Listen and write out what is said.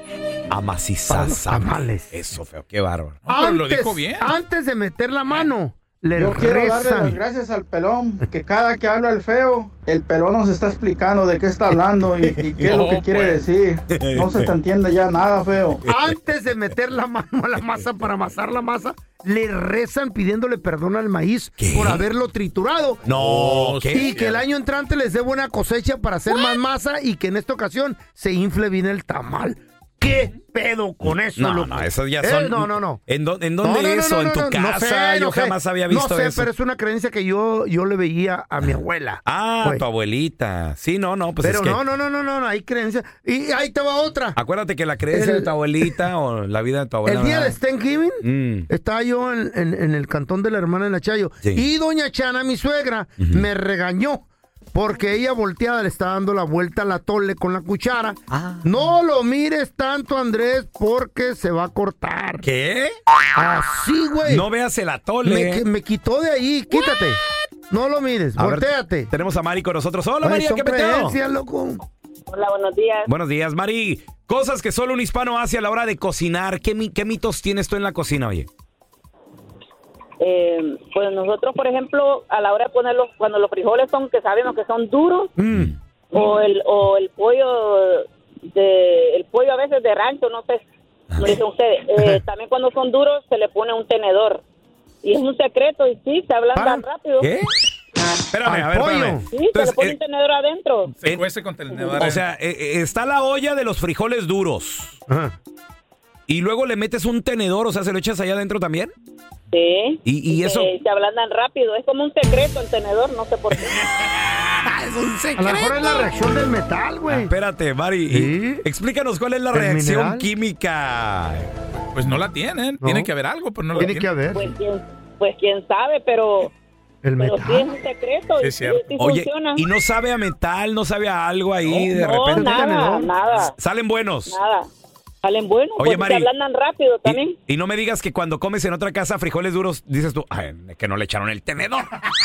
amasizazable. Eso, feo, qué bárbaro. Antes, Antes de meter la mano, le Yo quiero darle las rezan. gracias al pelón, que cada que habla el feo, el pelón nos está explicando de qué está hablando y, y qué es lo que No, quiere pues. decir. No se te entiende ya nada, feo. Antes de meter la mano a la masa para amasar la masa, le rezan pidiéndole perdón al maíz por haberlo triturado. No, ¿qué? Y que el año entrante les dé buena cosecha para hacer más masa y que en esta ocasión se infle bien el tamal. ¿Qué pedo con eso, No, loco? no, esas ya Eh, son. no, no, no. ¿En, dó- en No, dónde no, no, eso? no, ¿En tu no, no casa? sé, yo no sé. jamás había visto No sé, eso. pero es una creencia que yo, yo le veía a mi abuela. Ah, Güey. tu abuelita. Sí, no, no, pues pero es que. no, no, no, no, no, no, hay creencia. Y ahí te va otra. Acuérdate que la creencia de tu abuelita o la vida de tu abuela. El día de ¿verdad? Thanksgiving Ah, Mm. estaba yo en, en- en el cantón de la hermana de la Chayo. Sí. Y doña Chana, mi suegra, me regañó. Porque ella volteada le está dando la vuelta a la tole con la cuchara. Ah. No lo mires tanto, Andrés, porque se va a cortar. ¿Qué? Así, güey. No veas el atole. Me, qui- me quitó de ahí, quítate. No lo mires, A ver, volteate. tenemos a Mari con nosotros. Hola, Oye, María, son ¿qué peteo? creencias, loco. Hola, buenos días. Buenos días, Mari. Cosas que solo un hispano hace a la hora de cocinar. ¿Qué, mi- qué mitos tienes tú en la cocina, oye? Eh, pues nosotros, por ejemplo, a la hora de ponerlos, cuando los frijoles son, que sabemos que son duros, o el o el pollo de el pollo a veces de rancho, no sé, lo dicen ustedes. Eh, también cuando son duros se le pone un tenedor y es un secreto y sí se ablandan rápido. ¿Qué? Espérame, a ver, espérame. Sí, se le pone un tenedor adentro. Eh, O sea, eh, eh, está la olla de los frijoles duros. Y luego le metes un tenedor, o sea, se lo echas allá adentro también. Sí. Y, y que eso. Eh, se ablandan rápido, es como un secreto el tenedor, no sé por qué. es un secreto. A lo mejor es la reacción del metal, güey. Ah, Espérate, Mari. y- Explícanos cuál es la ¿El reacción mineral? química. Pues no la tienen. Tiene que haber algo, pero no la tienen. Pues quién, pues quién sabe, pero, El pero sí es un secreto. y sí, sí Oye, funciona. y no sabe a metal, no sabe a algo ahí de no, repente. nada, Tenedor. nada. Salen buenos. Nada. Salen buenos, Oye, porque Mari. se ablandan rápido también. Y no me digas que cuando comes en otra casa frijoles duros, dices tú, "Ay, que no le echaron el tenedor.